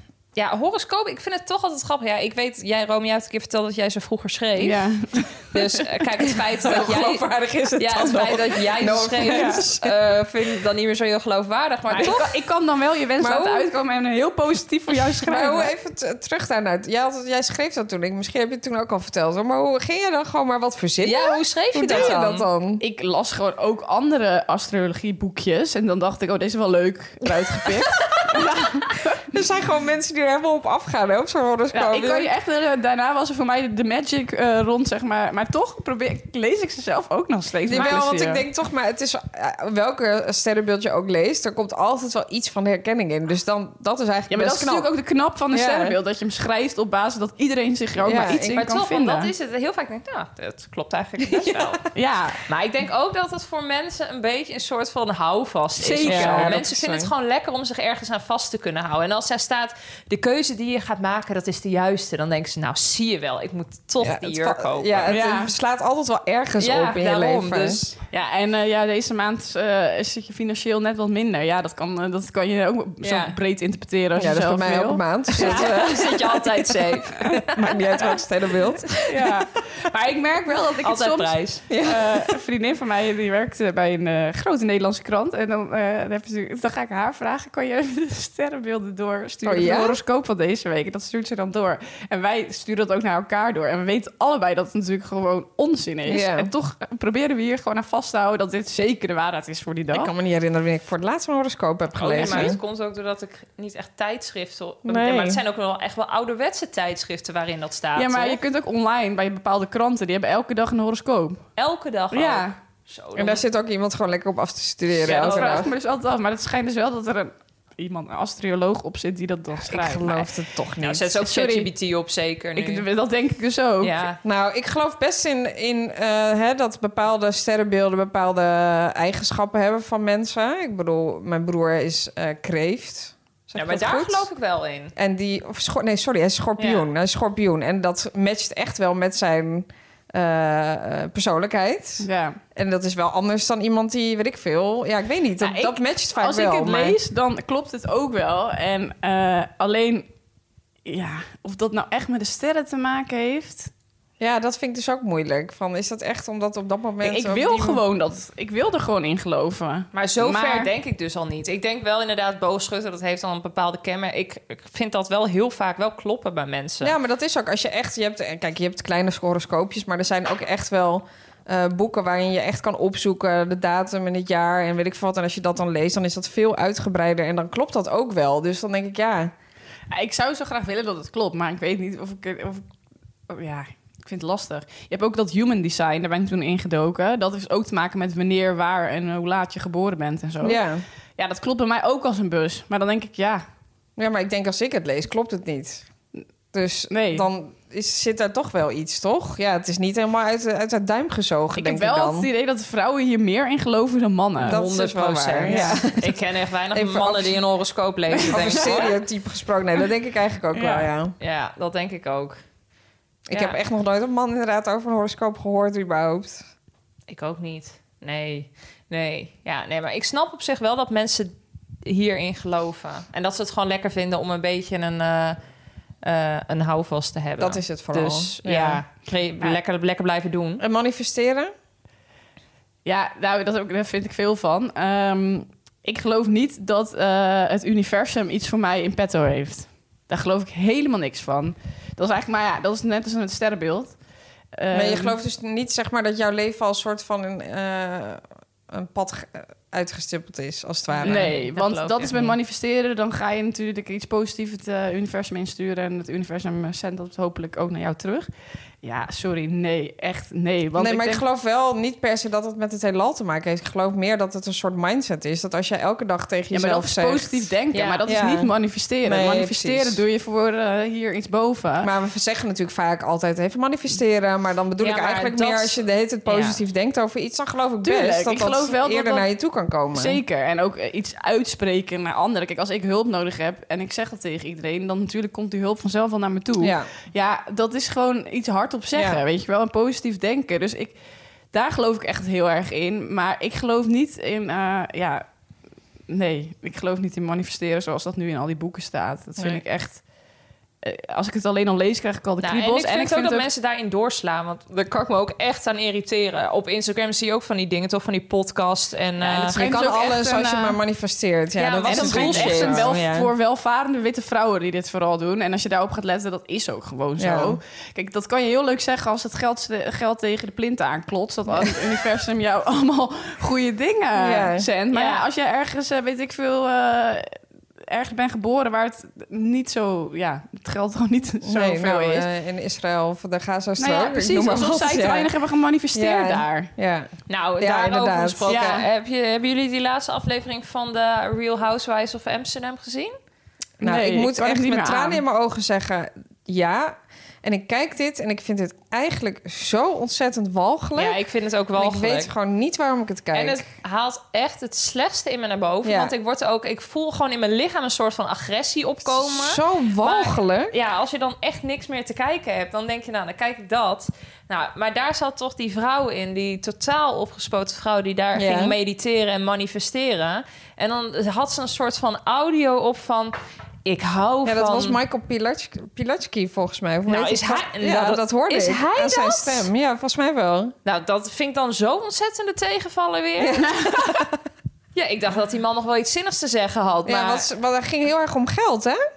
Ja, horoscoop, ik vind het toch altijd grappig. Ja, ik weet, jij Rome, jij hebt een keer verteld dat jij ze vroeger schreef. Ja. Dus eh, kijk, het feit dat jij... geloofwaardig is het ja, dan het wel? feit dat jij No ze schreef, eh, vind ik dan niet meer zo heel geloofwaardig. Maar, Maar ik, toch... kan, ik kan dan wel je wens Maar laten hoe- uitkomen en heel positief voor jou Maar schrijven. hoe even t- terug daarnaar. Jij, had, jij schreef dat toen. Ik, misschien heb je het toen ook al verteld. hoor. Maar hoe ging je dan gewoon maar wat verzinnen? Ja, hoe schreef je Hoe dat deed je dan? dat dan? Ik las gewoon ook andere astrologieboekjes. En dan dacht ik, oh, deze is wel leuk eruit gepikt. Er zijn gewoon mensen die er helemaal op afgaan. Hè, op zo'n horoscoop. ja, ik kan je echt, eh, daarna was er voor mij de magic eh, rond, zeg maar. Maar toch probeer, ik- lees ik ze zelf ook nog steeds. Die met wel, want plezier. ik denk toch, maar het is eh, welke sterrenbeeld je ook leest, er komt altijd wel iets van herkenning in. Dus dan, dat is eigenlijk Ja, maar dat best is natuurlijk knap. ook de knap van een Ja. sterrenbeeld. Dat je hem schrijft op basis dat iedereen zich er ook Ja, maar iets ik- in Maar kan toch, want vinden. dat is het. Heel vaak denk ik, nou, dat klopt eigenlijk best wel. Ja, Maar ik denk ook dat het voor mensen een beetje een soort van houvast is. of Zeker. zo. Ja, dat mensen is vinden het waar. gewoon lekker om zich ergens aan vast te kunnen houden. En als daar staat, de keuze die je gaat maken, dat is de juiste. Dan denken ze, nou zie je wel, ik moet toch Ja, die het jurk va- kopen. Ja, het Ja. eh, slaat altijd wel ergens Ja, op in je daarom, leven. dus- ja en eh, ja, deze maand eh, zit je financieel net wat minder. Ja, dat kan, eh, dat kan je ook Ja. zo breed interpreteren als ja, je dat is bij zelf mij wil. elke maand. Dus dat eh, Dan zit je altijd safe. maakt niet uit welk sterrenbeeld. Ja. Maar ik merk wel dat ik altijd het soms... prijs. Eh, een vriendin van mij die werkte bij een eh, grote Nederlandse krant. En dan, eh, dan, heb je, dan ga ik haar vragen: kan je even de sterrenbeelden doorsturen? Oh, ja? De horoscoop van deze week. En dat stuurt ze dan door. En wij sturen dat ook naar elkaar door. En we weten allebei dat het natuurlijk gewoon onzin is. Ja. En toch proberen we hier gewoon aan vast te houden dat dit zeker de waarheid is voor die dag. Ik kan me niet herinneren wanneer ik voor het laatst een horoscoop heb gelezen. Oh, maar het komt ook doordat ik niet echt tijdschriften... Nee. Maar het zijn ook wel echt wel ouderwetse tijdschriften waarin dat staat. ja, maar toch? je kunt ook online bij bepaalde kranten. Die hebben elke dag een horoscoop. Elke dag ook. Ja. Zo, en dan- daar zit ook iemand gewoon lekker op af te studeren. Ja, Dat elke vraag dag. ik me dus altijd af. Maar het schijnt dus wel dat er een, iemand, een astroloog op zit die dat dan Ik schrijft. Maar geloof het toch niet. nou, zet ze ook Sorry. ChatGPT op, zeker nu. ik, dat denk ik dus ook. ja. Nou, ik geloof best in, in eh, hè, dat bepaalde sterrenbeelden bepaalde eigenschappen hebben van mensen. Ik bedoel, mijn broer is eh kreeft. Zeg ja, maar ik dat daar goed? geloof ik wel in. En die, of schor- nee, sorry, hij is schorpioen. Ja. Hij is schorpioen. En dat matcht echt wel met zijn eh, eh, persoonlijkheid. Ja. En dat is wel anders dan iemand die, weet ik veel. Ja, ik weet niet. Dat, Nou, ik- dat matcht vaak Als wel. ik het maar- lees, dan klopt het ook wel. En eh, alleen, ja, of dat nou echt met de sterren te maken heeft. Ja, dat vind ik dus ook moeilijk. Van, is dat echt omdat op dat moment... ik op wil die- gewoon dat. Ik wil er gewoon in geloven. Maar zover Maar- denk ik dus al niet. Ik denk wel inderdaad, boogschutter, dat heeft dan een bepaalde kenmerk. Ik, ik vind dat wel heel vaak wel kloppen bij mensen. Ja, maar dat is ook als je echt... Je hebt, eh, kijk, je hebt kleine horoscoopjes, maar er zijn ook echt wel... eh, boeken waarin je echt kan opzoeken de datum en het jaar en weet ik veel wat. En als je dat dan leest, dan is dat veel uitgebreider en dan klopt dat ook wel. Dus dan denk ik, ja, Ik zou zo graag willen dat het klopt, maar ik weet niet of ik... Of, ik- oh, ja, ik vind het lastig. Je hebt ook dat human design, daar ben ik toen ingedoken. Dat heeft ook te maken met wanneer, waar en hoe laat je geboren bent en zo. ja. ja, dat klopt bij mij ook als een bus. Maar dan denk ik, ja, Ja, maar ik denk als ik het lees, klopt het niet. Dus Nee. dan is, zit daar toch wel iets, toch? Ja, het is niet helemaal uit, uit het duim gezogen, Ik heb denk wel ik het dan. idee dat vrouwen hier meer in geloven dan mannen. Dat is dus wel waar. 100%. Ja. Ik ken echt weinig Even mannen af- die een horoscoop lezen. Over Denk ik. hoor. stereotype gesproken. Nee, dat denk ik eigenlijk ook Ja. wel, ja. Ja, dat denk ik ook. Ik Ja. heb echt nog nooit een man inderdaad over een horoscoop gehoord, überhaupt. Ik ook niet. Nee, nee. Ja, nee, maar ik snap op zich wel dat mensen hierin geloven. En dat ze het gewoon lekker vinden om een beetje een, eh, eh, een houvast te hebben. Dat is het vooral. Dus ja, cre- lekker, lekker blijven doen. En manifesteren? Ja, nou, dat ook, daar vind ik veel van. Ehm, ik geloof niet dat eh, het universum iets voor mij in petto heeft. Daar geloof ik helemaal niks van. Dat is eigenlijk, maar ja, dat is net als een sterrenbeeld. maar je Ehm, gelooft dus niet, zeg maar, dat jouw leven als soort van een, eh, een pad ge- uitgestippeld is, als het ware. Nee, dat want geloof dat, ik echt is met niet. manifesteren. Dan ga je natuurlijk iets positiefs het eh, universum insturen. En het universum eh, zendt dat hopelijk ook naar jou terug. Ja, sorry, nee, echt nee. Want nee, maar ik ik, denk- geloof wel niet per se dat het met het heelal te maken heeft. Ik geloof meer dat het een soort mindset is. Dat als jij elke dag tegen Ja, maar dat jezelf is zegt... positief denken, Ja. maar dat Ja. is niet manifesteren. Nee, manifesteren precies. doe je voor eh, hier iets boven. Maar we zeggen natuurlijk vaak altijd even manifesteren. Maar dan bedoel Ja, ik maar eigenlijk dat- meer als je de hele tijd positief denkt over iets. Dan geloof ik Tuurlijk, best dat ik dat geloof wel dat eerder dat- naar je toe kan komen. Zeker. En ook eh, iets uitspreken naar anderen. Kijk, als ik hulp nodig heb en ik zeg dat tegen iedereen, dan natuurlijk komt die hulp vanzelf wel naar me toe. Ja. Ja, dat is gewoon iets hardop zeggen, Ja. weet je wel, en positief denken. Dus ik, daar geloof ik echt heel erg in. Maar ik geloof niet in, eh, ja, nee, ik geloof niet in manifesteren zoals dat nu in al die boeken staat. Dat vind Nee. ik echt eh, als ik het alleen al lees, krijg ik al de Nou, kriebels. en ik vind ook dat mensen daarin doorslaan. Want daar kan ik me ook echt aan irriteren. Op Instagram zie je ook van die dingen, toch? Van die podcast. En, Ja, eh, dat Je Brengt kan ook echt alles een, als je eh, maar manifesteert. Ja, ja, dat maar Wat was het een het schijnt bullshit. bullshit. Echt een wel, Oh, Ja. voor welvarende witte vrouwen die dit vooral doen. En als je daarop gaat letten, dat is ook gewoon Ja. zo. Kijk, dat kan je heel leuk zeggen als het geld, geld tegen de plinten aanklotst. Dat het universum jou allemaal goede dingen Ja. zendt. Maar ja. Ja. als je ergens, eh, weet ik veel... eh, ergens bent geboren waar het niet zo... Ja, het geld gewoon niet zo Nee, veel nou, is. eh, in Israël of de Gaza-strook. nou ja, ik precies. noem maar Alsof wat, zij te ja. weinig hebben Ja. gemanifesteerd daar. Ja. Nou, Ja, daarover inderdaad. gesproken. Ja. Heb je, hebben jullie die laatste aflevering van de Real Housewives of Amsterdam gezien? Nou, Nee, ik moet kan ik echt niet met meer tranen aan. in mijn ogen zeggen ja. En ik kijk dit en ik vind het eigenlijk zo ontzettend walgelijk. Ja, ik vind het ook En wel ik weet gewoon niet waarom ik het kijk. En het haalt echt het slechtste in me naar boven. Ja. Want ik word ook, ik voel gewoon in mijn lichaam een soort van agressie opkomen. Zo walgelijk. Ja, als je dan echt niks meer te kijken hebt, dan denk je, nou, dan kijk ik dat. Nou, maar daar zat toch die vrouw in, die totaal opgespoten vrouw, die daar Ja. ging mediteren en manifesteren. En dan had ze een soort van audio op van, ik hou Ja, van. dat was Michael Pilatsch- Pilatschki volgens mij. Of hoe Nou, heet is die hij- gast? nou, Ja, dat, dat- hoorde is ik hij aan zijn dat? stem. Ja, volgens mij wel. Nou, dat vind ik dan zo ontzettende tegenvallen weer. Ja. ik dacht dat die man nog wel iets zinnigs te zeggen had. Maar Ja, want, want dat ging heel erg om geld, hè?